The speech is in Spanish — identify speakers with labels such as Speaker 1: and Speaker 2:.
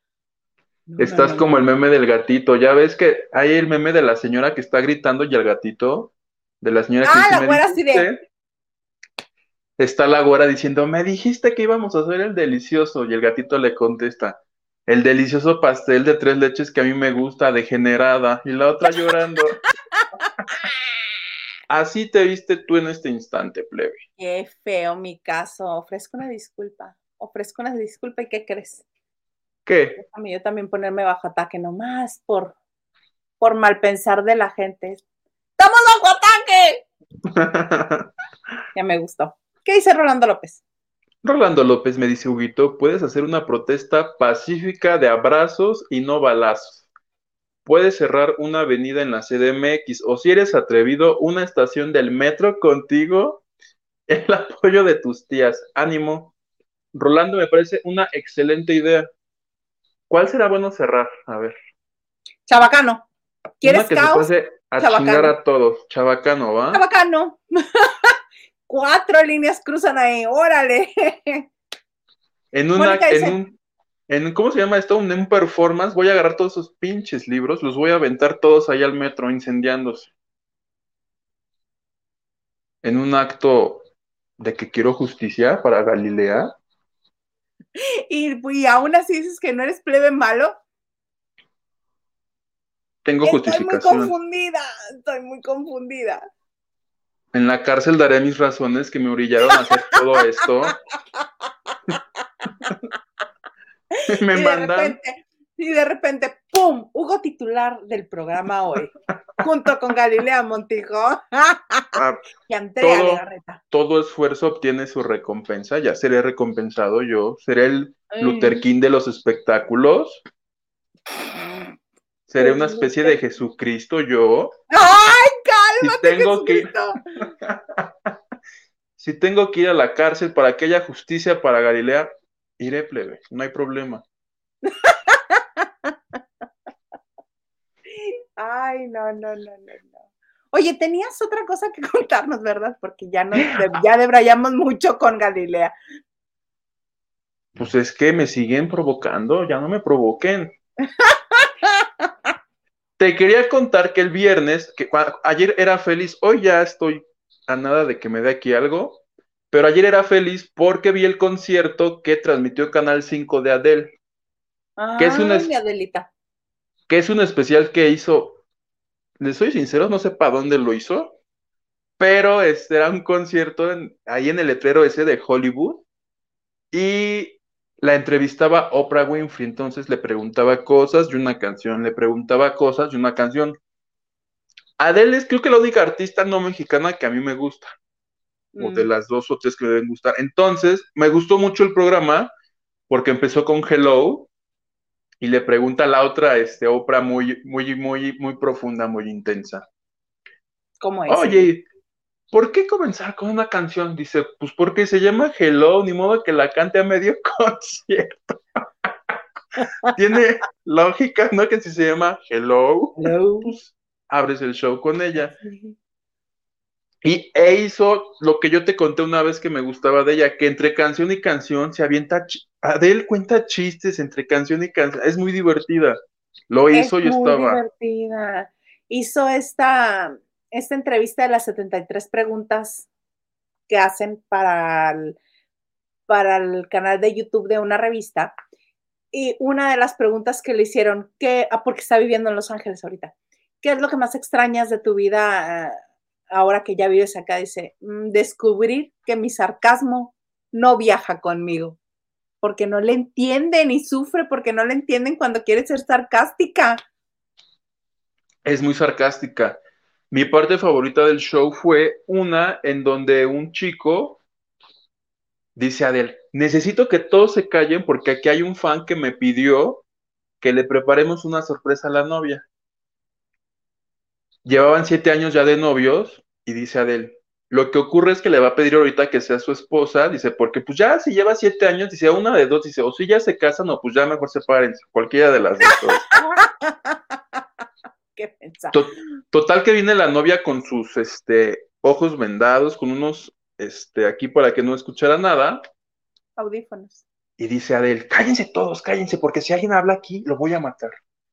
Speaker 1: No,
Speaker 2: Estás
Speaker 1: no,
Speaker 2: como el meme del gatito. Ya ves que hay el meme de la señora que está gritando y el gatito. De la señora que
Speaker 1: Ah, la
Speaker 2: "¿Me
Speaker 1: güera así de-
Speaker 2: dijiste?". Está la güera diciendo, me dijiste que íbamos a hacer el delicioso. Y el gatito le contesta, el delicioso pastel de tres leches que a mí me gusta, degenerada. Y la otra llorando. Así te viste tú en este instante, plebe.
Speaker 1: Qué feo mi caso. Ofrezco una disculpa. Ofrezco una disculpa y ¿qué crees?
Speaker 2: ¿Qué?
Speaker 1: Déjame yo también ponerme bajo ataque nomás por, por mal pensar de la gente. ¡Estamos bajo ataque! Ya me gustó. ¿Qué dice Rolando López?
Speaker 2: Rolando López me dice, Huguito, puedes hacer una protesta pacífica de abrazos y no balazos. Puedes cerrar una avenida en la CDMX o si eres atrevido, una estación del metro contigo, el apoyo de tus tías. Ánimo. Rolando me parece una excelente idea. ¿Cuál será bueno cerrar? A ver.
Speaker 1: Chabacano. ¿Quieres
Speaker 2: una que
Speaker 1: caos?
Speaker 2: se pase a
Speaker 1: Chabacano.
Speaker 2: chingar a todos. Chabacano, ¿va?
Speaker 1: Chabacano. Cuatro líneas cruzan ahí. Órale.
Speaker 2: En una, en
Speaker 1: dice-
Speaker 2: un, en, ¿cómo se llama esto? Un, un performance, voy a agarrar todos esos pinches libros, los voy a aventar todos ahí al metro, incendiándose. En un acto de que quiero justicia para Galilea.
Speaker 1: Y, y aún así dices que no eres plebe malo.
Speaker 2: Tengo
Speaker 1: Estoy muy
Speaker 2: justificación.
Speaker 1: confundida. Estoy muy confundida.
Speaker 2: En la cárcel daré mis razones que me orillaron a hacer todo esto. me
Speaker 1: y de
Speaker 2: mandan.
Speaker 1: repente, y de repente, ¡pum! Hugo titular del programa hoy, junto con Galilea Montijo
Speaker 2: ah,
Speaker 1: y Andrea
Speaker 2: Todo.
Speaker 1: Legarreta.
Speaker 2: todo esfuerzo obtiene su recompensa. Ya seré recompensado yo. Seré el. Luther King de los espectáculos. Seré una especie de Jesucristo yo.
Speaker 1: ¡Ay,
Speaker 2: Si
Speaker 1: cálmate,
Speaker 2: tengo que,
Speaker 1: Jesucristo!
Speaker 2: si tengo que ir a la cárcel para que haya justicia para Galilea, iré plebe, no hay problema.
Speaker 1: Ay, no, no, no, no, no. Oye, tenías otra cosa que contarnos, ¿verdad? Porque ya, nos, ya debrayamos mucho con Galilea.
Speaker 2: Pues es que me siguen provocando, ya no me provoquen. Te quería contar que el viernes, que ayer era feliz, hoy ya estoy a nada de que me dé aquí algo, pero ayer era feliz porque vi el concierto que transmitió Canal 5 de Adele. ¿Qué es una
Speaker 1: Ay, mi Adelita.
Speaker 2: Que es un especial que hizo, les soy sincero, no sé para dónde lo hizo, pero este era un concierto en- ahí en el letrero ese de Hollywood y la entrevistaba Oprah Winfrey, entonces le preguntaba cosas y una canción, le preguntaba cosas y una canción. Adele es creo que la única artista no mexicana que a mí me gusta, o de
Speaker 1: Mm.
Speaker 2: las dos o tres que me deben gustar. Entonces, me gustó mucho el programa porque empezó con Hello y le pregunta a la otra, este, Oprah, muy, muy, muy, muy profunda, muy intensa.
Speaker 1: ¿Cómo es?
Speaker 2: Oye, ¿por qué comenzar con una canción? Dice, pues porque se llama Hello, ni modo que la cante a medio concierto. Tiene lógica, ¿no? Que si se llama Hello,
Speaker 1: Hello.
Speaker 2: pues abres el show con ella. Y e hizo lo que yo te conté una vez que me gustaba de ella, que entre canción y canción se avienta. Adele cuenta chistes entre canción y canción. Es muy divertida. Lo
Speaker 1: Es
Speaker 2: hizo y
Speaker 1: muy
Speaker 2: estaba.
Speaker 1: divertida. Hizo esta, esta entrevista de las 73 preguntas que hacen para el, para el canal de YouTube de una revista. Y una de las preguntas que le hicieron, que, ah, porque está viviendo en Los Ángeles ahorita, ¿qué es lo que más extrañas de tu vida eh, ahora que ya vives acá? Dice, "Mm, descubrir que mi sarcasmo no viaja conmigo, porque no le entienden y sufre porque no le entienden cuando quiere ser sarcástica.
Speaker 2: Es muy sarcástica. Mi parte favorita del show fue una en donde un chico dice a Adel, necesito que todos se callen porque aquí hay un fan que me pidió que le preparemos una sorpresa a la novia. Llevaban siete años ya de novios y dice Adel, lo que ocurre es que le va a pedir ahorita que sea su esposa, dice, porque pues ya si lleva siete años, dice, a una de dos, dice, o si ya se casan o pues ya mejor sepárense, cualquiera de las dos.
Speaker 1: ¿Qué
Speaker 2: Total que viene la novia con sus este, ojos vendados, con unos este, aquí para que no escuchara nada,
Speaker 1: Audífonos.
Speaker 2: y dice Adel, cállense todos, cállense, porque si alguien habla aquí, lo voy a matar.